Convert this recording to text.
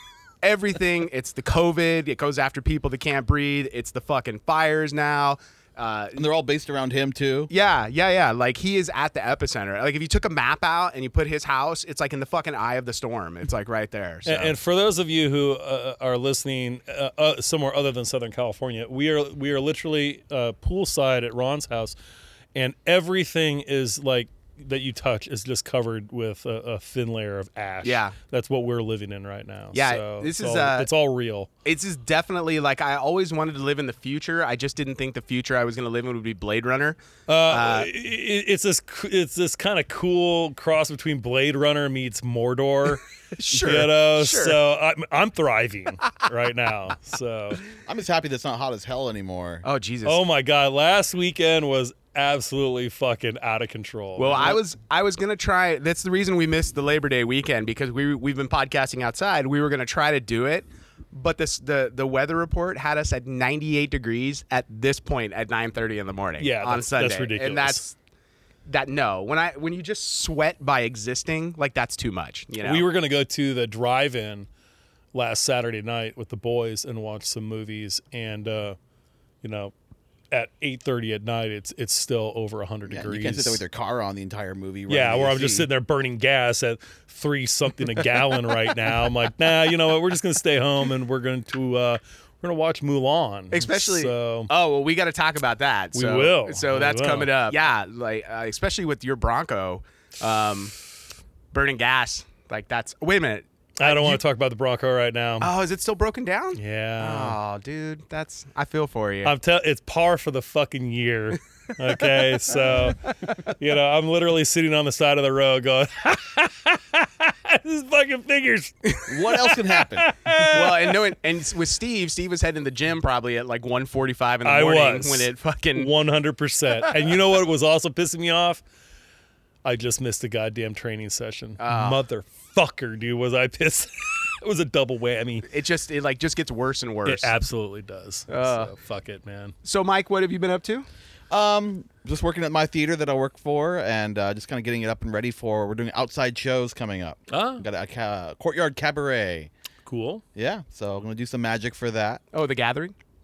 everything. It's the COVID. It goes after people that can't breathe. It's the fucking fires now. Uh, And they're all based around him, too. yeah, yeah, yeah. Like, he is at the epicenter. Like, if you took a map out and you put his house, it's like in the fucking eye of the storm. It's like right there. So. And, and for those of you who uh, are listening uh, uh, somewhere other than Southern California, we are we are literally uh, poolside at Ron's house, and everything is like that you touch is just covered with a, a thin layer of ash. Yeah. that's what we're living in right now. Yeah, So this it's is, all, uh, it's all real. It's just definitely like I always wanted to live in the future. I just didn't think the future I was going to live in would be Blade Runner. Uh, i- i- it's this c- it's this kind of cool cross between Blade Runner meets Mordor. Sure. you know sure. so I'm, I'm thriving right now so I'm just happy that's not hot as hell anymore. oh, Jesus. oh my god last weekend was absolutely fucking out of control Well, I was I was gonna try. That's the reason we missed the Labor Day weekend because we we've been podcasting outside. We were gonna try to do it, but this the the weather report had us at 98 degrees at this point at 9:30 in the morning. Yeah, on that's- that's Sunday, ridiculous. And that's that. No, when I when you just sweat by existing, like that's too much. You know, we were gonna go to the drive-in last saturday night with the boys and watch some movies and uh you know at 8.30 at night it's it's still over 100 Yeah, degrees you can't sit there with your car on the entire movie. Yeah, running where I'm AC. just sitting there burning gas at three something a gallon right now. I'm like, nah, you know what? We're just gonna stay home and we're going to uh, we're gonna watch Mulan. especially so. oh well we got to talk about that We so, will. so We that's will. coming up yeah like uh, especially with your bronco um burning gas like that's wait a minute I don't want to talk about the Bronco right now. oh is it still broken down yeah, oh dude that's i feel for you I'm tell it's par for the fucking year. Okay, so you know I'm literally sitting on the side of the road going, "This fucking figures." What else can happen? well and knowing and with steve steve was heading to the gym probably at like 1.45 in the I morning was. when it fucking One hundred percent. And you know what was also pissing me off? I just missed a goddamn training session. Ah. Motherfucker, dude, was I pissed? it was a double whammy. it just it like just gets worse and worse Ah. It absolutely does. so fuck it, man. so mike what have you been up to Um, just working at my theater that I work for, and uh, just kind of getting it up and ready for. We're doing outside shows coming up. Ah. Got a, ca- courtyard cabaret. Cool. Yeah, so I'm gonna do some magic for that. Oh, the gathering.